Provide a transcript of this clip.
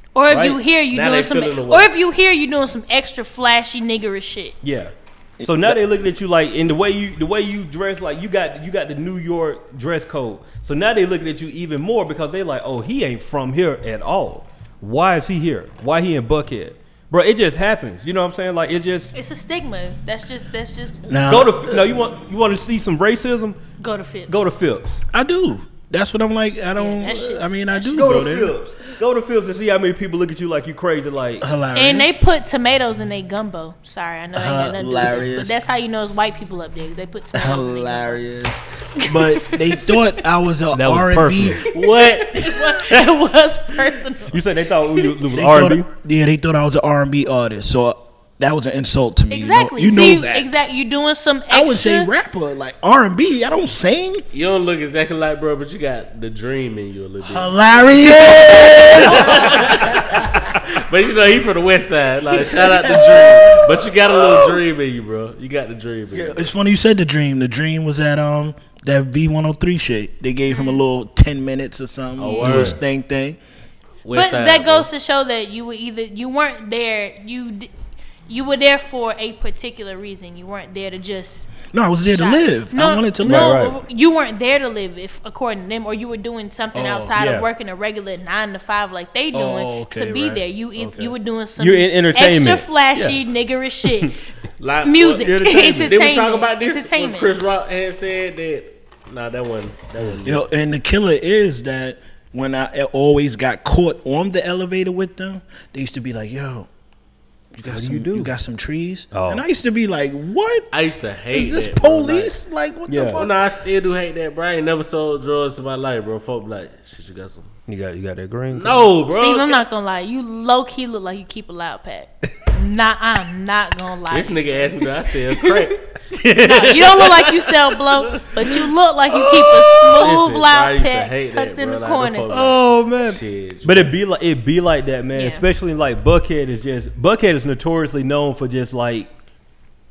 Or if Right. you hear you Now they doing some, feeling the or way. if you hear you doing some extra flashy niggerish shit. yeah so now they looking at you like in the way you the way you dress like you got you got the new york dress code so now they looking at you even more because they like oh he ain't from here at all why is he here why he in buckhead bro it just happens you know what i'm saying like it just It's a stigma. That's just that's just now go to no you want you want to see some racism go to fit. go to phillips I do. That's what I'm like. I don't. that shit's- I mean, I that do shit's- go, go to there. phillips go to phillips and see how many people look at you like you crazy like Hilarious. and they put tomatoes in their gumbo. Sorry, I know that ain't got nothing to do with this, Hilarious. but that's how you know it's white people up there. They put tomatoes hilarious. but they thought I was a That was R and B. personal. What? in their gumbo. it was personal. You said they thought we was They R and B. thought- Yeah, they thought I was an R and B artist. So uh, That was an insult to me. You know- Exactly. You know, See, that. Exactly. You doing some extra. I would say rapper, like R and B. I don't sing. You don't look exactly like bro, but you got the dream in you a little bit. Hilarious. But you know he from the west side. Like shout out the dream, but you got a little Oh. dream in you, bro. You got the dream in you. it's funny you said the dream. The dream was that um that V one hundred three shit. They gave him Mm-hmm. a little ten minutes or something. Oh, do his word. thing thing. West But side, that bro. goes to show that you were either you weren't there. You d- you were there for a particular reason. You weren't there to just. No, I was there to shop. live. I wanted to No, live. Right, but you weren't there to live, if according to them, or you were doing something outside yeah. of working a regular nine to five like they doing Oh, okay, to be right. there. You eith- you were doing some You're in extra entertainment. flashy niggerish shit. Like, Music. well, entertainment. Did we talk Entertainment. about this? When Entertainment. Chris Rock had said that. Nah, that wasn't. That wasn't. You know, and the killer is that when I always got caught on the elevator with them, they used to be like, "Yo, you got some, you, got some trees," Oh. and I used to be like, "What? I used to hate Is this that, bro. Like, police? Like, what Yeah. the Oh fuck?" no, I still do hate that, bro. I ain't never sold drugs in my life, bro. Folk be like, shit, you got some. You got you got that green. No, Oh, bro. Steve, I'm not gonna lie. You low key look like you keep a loud pack. nah, I'm not gonna lie. This nigga asked me, do I sell crack? you don't look like you sell blow, but you look like you keep a smooth Listen, bro, I loud used to pack hate tucked that, in the bro. Like, corner. folk be like, Oh man. shit. But it be like it be like that, man. Yeah. Especially like Buckhead is just Buckhead is notoriously known for just like,